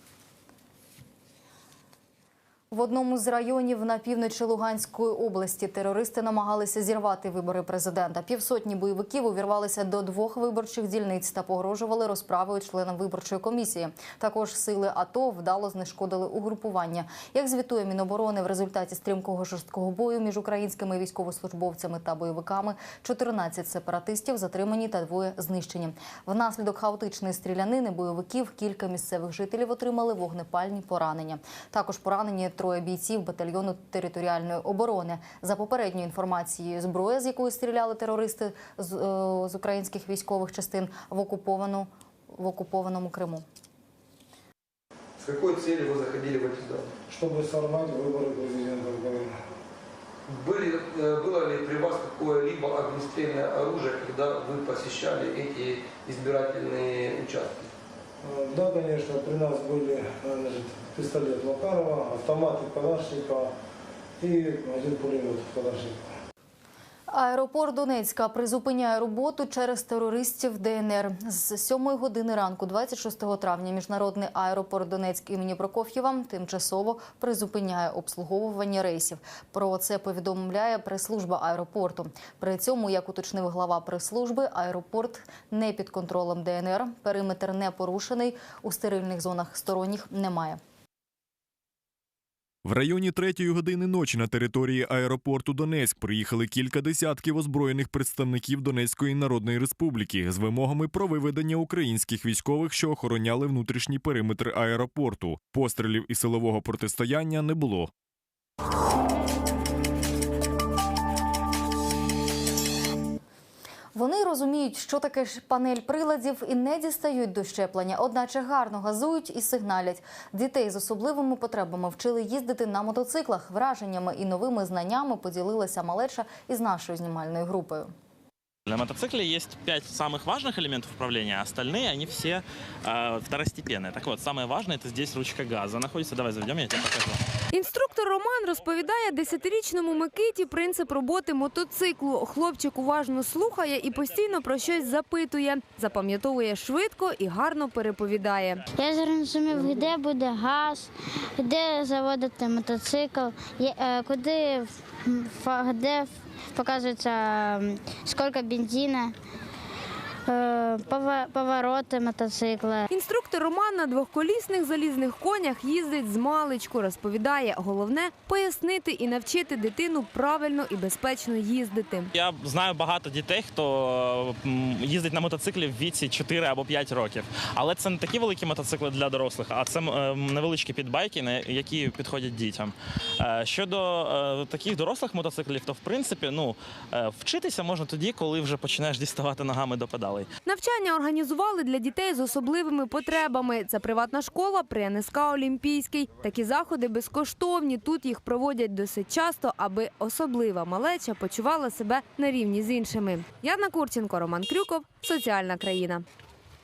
В одному з районів на півночі Луганської області терористи намагалися зірвати вибори президента. Півсотні бойовиків увірвалися до двох виборчих дільниць та погрожували розправою членам виборчої комісії. Також сили АТО вдало знешкодили угрупування. Як звітує Міноборони, в результаті стрімкого жорсткого бою між українськими військовослужбовцями та бойовиками 14 сепаратистів затримані та двоє знищені. Внаслідок хаотичної стрілянини бойовиків кілька місцевих жителів отримали вогнепальні поранення. Також поранені троє бійців батальйону територіальної оборони. За попередньою інформацією, зброя, з якої стріляли терористи з, е, з українських військових частин, в окуповану в окупованому Криму. з якої цілі ви заходили в этот дом? Чтобы сорвать выборы президента Украины. Были, э, было ли при вас какое-либо огнестрельное оружие, когда вы посещали эти избирательные участки? Э, да, конечно, при нас были э, значит, пистолет Макарова, автоматы Калашникова и один пулемет Калашникова. Аеропорт Донецька призупиняє роботу через терористів ДНР. З 7 години ранку, 26 травня, міжнародний аеропорт Донецьк імені Прокоф'єва тимчасово призупиняє обслуговування рейсів. Про це повідомляє прес-служба аеропорту. При цьому, як уточнив глава прес-служби, аеропорт не під контролем ДНР. Периметр не порушений. У стерильних зонах сторонніх немає. В районі третьої години ночі на території аеропорту Донецьк приїхали кілька десятків озброєних представників Донецької Народної Республіки з вимогами про виведення українських військових, що охороняли внутрішній периметр аеропорту. Пострілів і силового протистояння не було. Вони розуміють, що таке ж панель приладів і не дістають до щеплення, одначе гарно газують і сигналять. Дітей з особливими потребами вчили їздити на мотоциклах. Враженнями і новими знаннями поділилася малеча із нашою знімальною групою. На мотоцикле есть пять самых важных элементов управления, остальные они все э, второстепенные. Так вот, самое важное это здесь ручка газа находится. Давай заведем, я тебе покажу. Інструктор Роман розповідає десятирічному Микиті принцип роботи мотоциклу. Хлопчик уважно слухає і постійно про щось запитує, запам'ятовує швидко і гарно переповідає. Я зрозумів, де буде газ, де заводити мотоцикл, е, куди де показується сколько пова- повороти мотоцикла. Інструктор Роман на двохколісних залізних конях їздить з маличку. Розповідає, головне пояснити і навчити дитину правильно і безпечно їздити. Я знаю багато дітей, хто їздить на мотоциклі в віці 4 або 5 років. Але це не такі великі мотоцикли для дорослих, а це е, невеличкі підбайки, на які підходять дітям. Е, Щодо е, таких дорослих мотоциклів, то в принципі ну е, вчитися можна тоді, коли вже починаєш діставати ногами до педалей. Навчання організували для дітей з особливими потребами. Це приватна школа при НСК Олімпійський. Такі заходи безкоштовні. Тут їх проводять досить часто, аби особлива малеча почувала себе на рівні з іншими. Яна Курченко, Роман Крюков, соціальна країна.